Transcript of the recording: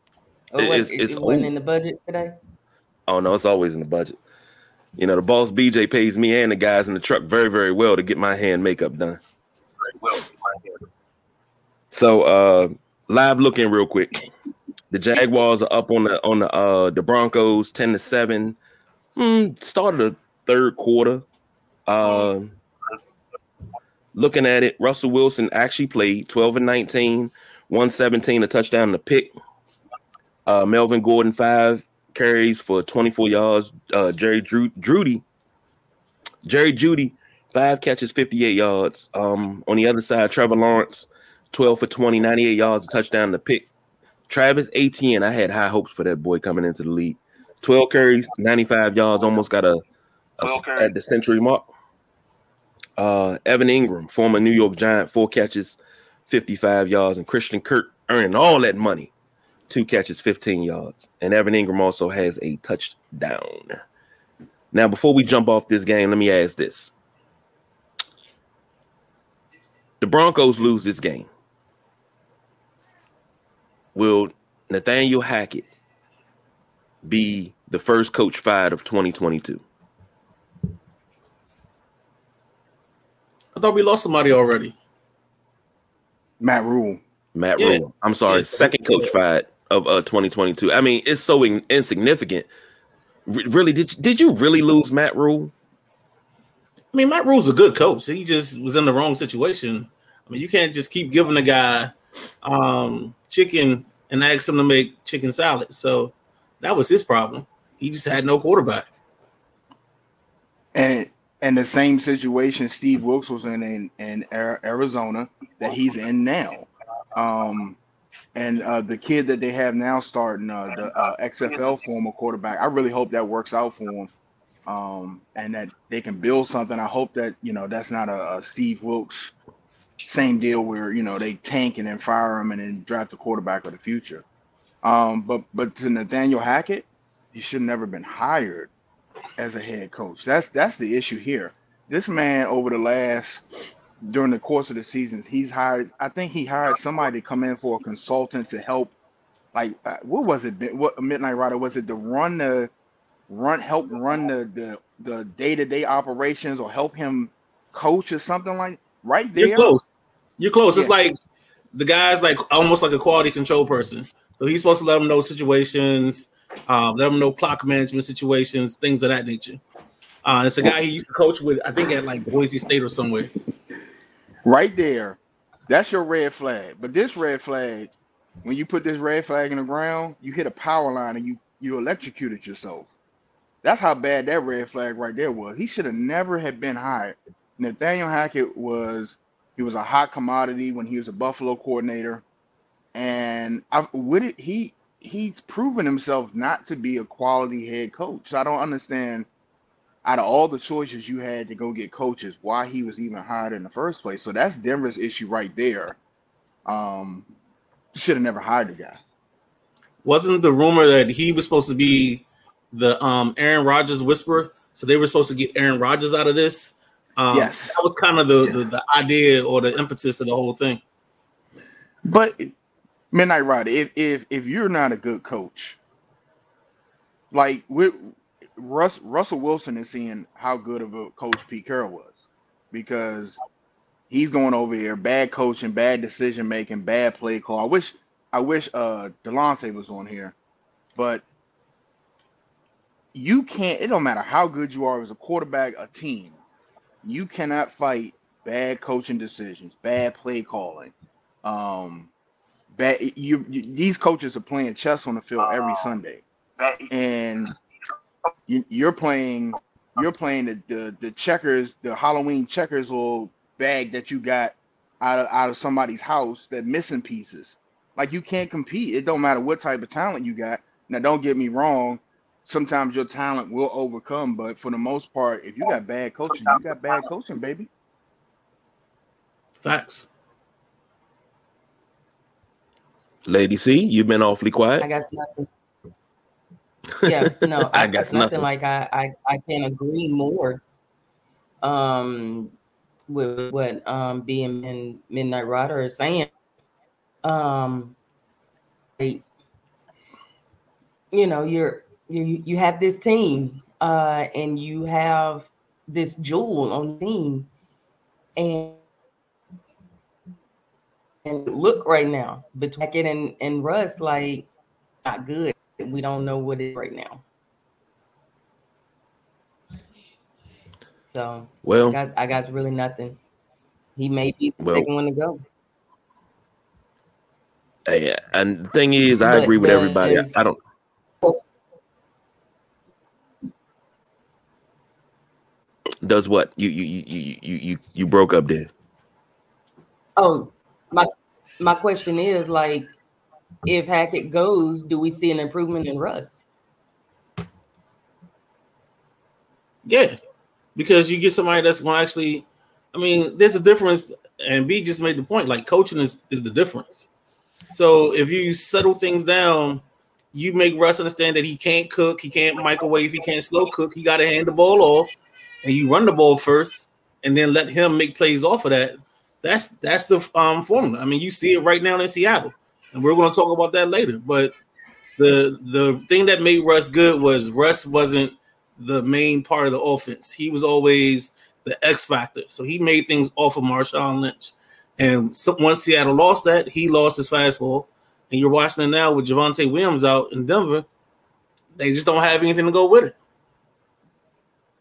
Or It- it's- it, it's it wasn't old. in the budget today? oh no, it's always in the budget. You know, the boss BJ pays me and the guys in the truck very, very well to get my hair and makeup done. Very well. So uh live looking real quick. The Jaguars are up on the on the uh the Broncos 10 to 7. Mm, started the third quarter. Um looking at it, Russell Wilson actually played 12 and 19, 117, a touchdown and a pick. Uh Melvin Gordon, five carries for 24 yards. Uh Jerry Drew Drudy, Jerry Jeudy, five catches, 58 yards. Um, on the other side, Trevor Lawrence, 12 for 20, 98 yards, a touchdown and a pick. Travis Etienne, I had high hopes for that boy coming into the league. 12 carries, 95 yards, almost got a, a 12 carries. at the century mark. Uh, Evan Engram, former New York Giant, four catches, 55 yards, and Christian Kirk earning all that money, two catches, 15 yards. And Evan Engram also has a touchdown. Now, before we jump off this game, let me ask this. The Broncos lose this game. Will Nathaniel Hackett be the first coach fired of 2022? I thought we lost somebody already. Matt Rhule. Matt Yeah. Rhule. I'm sorry, Yeah. second coach fired of uh, 2022. I mean, it's so in- insignificant. Re- really, did did you really lose Matt Rhule? I mean, Matt Rhule's a good coach. He just was in the wrong situation. I mean, you can't just keep giving the guy um, chicken and ask him to make chicken salad. So that was his problem. He just had no quarterback. And and the same situation Steve Wilks was in in, in Arizona that he's in now. Um, and uh, the kid that they have now starting uh, the uh, XFL former quarterback, I really hope that works out for him. Um, and that they can build something. I hope that you know that's not a, a Steve Wilks same deal where you know they tank and then fire him and then draft a quarterback of the future. Um, but but to Nathaniel Hackett, he should never been hired as a head coach. That's that's the issue here. This man over the last during the course of the seasons, he's hired. I think he hired somebody to come in for a consultant to help. Like uh, what was it? What Midnight Rider was it to run the run help run the the the day to day operations or help him coach or something like right there. You're close. You're close. It's like the guy's like almost like a quality control person. So he's supposed to let them know situations, um, let them know clock management situations, things of that nature. Uh, it's a guy he used to coach with, I think at like Boise State or somewhere. Right there, that's your red flag. But this red flag, when you put this red flag in the ground, you hit a power line and you you electrocuted yourself. That's how bad that red flag right there was. He should have never had been hired. Nathaniel Hackett was he was a hot commodity when he was a Buffalo coordinator, and I would it he he's proven himself not to be a quality head coach. So I don't understand out of all the choices you had to go get coaches, why he was even hired in the first place. So that's Denver's issue right there. Um, should have never hired the guy. Wasn't the rumor that he was supposed to be the um Aaron Rodgers whisperer? So they were supposed to get Aaron Rodgers out of this. Um, Yes. that was kind of the, the the idea or the impetus of the whole thing. But Midnight Rider, if if if you're not a good coach, like with Russ Russell Wilson is seeing how good of a coach Pete Carroll was because he's going over here, bad coaching, bad decision making, bad play call. I wish I wish uh Delonte was on here, but you can't it don't matter how good you are as a quarterback, a team, you cannot fight bad coaching decisions, bad play calling. Um bad you, you these coaches are playing chess on the field every uh, Sunday. And you, you're playing you're playing the, the the checkers, the Halloween checkers little bag that you got out of out of somebody's house that missing pieces. Like you can't compete. It don't matter what type of talent you got. Now don't get me wrong. Sometimes your talent will overcome, but for the most part, if you got bad coaching, you got bad coaching, baby. Facts. Lady C, you've been awfully quiet. I got nothing. Yeah, no, I I, got nothing. nothing. Like I, I, I can't agree more. Um, with what um being in Midnight Rider is saying. Um, you know, you're you you have this team, uh, and you have this jewel on the team, and and look right now between Hackett and and Russ, like not good. We don't know what it is right now. So I Well, got I got really nothing. He may be the Well- second one to go. Yeah, and the thing is, I But agree with everybody. I, I don't. Does what you you you you you you, broke up there? Oh, my my question is like, if Hackett goes, do we see an improvement in Russ? Yeah, because you get somebody that's going to actually. I mean, there's a difference, and B just made the point. Like coaching is is the difference. So if you settle things down, you make Russ understand that he can't cook, he can't microwave, he can't slow cook. He got to hand the ball off, and you run the ball first, and then let him make plays off of that. That's that's the um formula. I mean, you see it right now in Seattle, and we're going to talk about that later. But the the thing that made Russ good was Russ wasn't the main part of the offense. He was always the X factor. So he made things off of Marshawn Lynch. And so, once Seattle lost that, he lost his fastball. And you're watching it now with Javonte Williams out in Denver. They just don't have anything to go with it.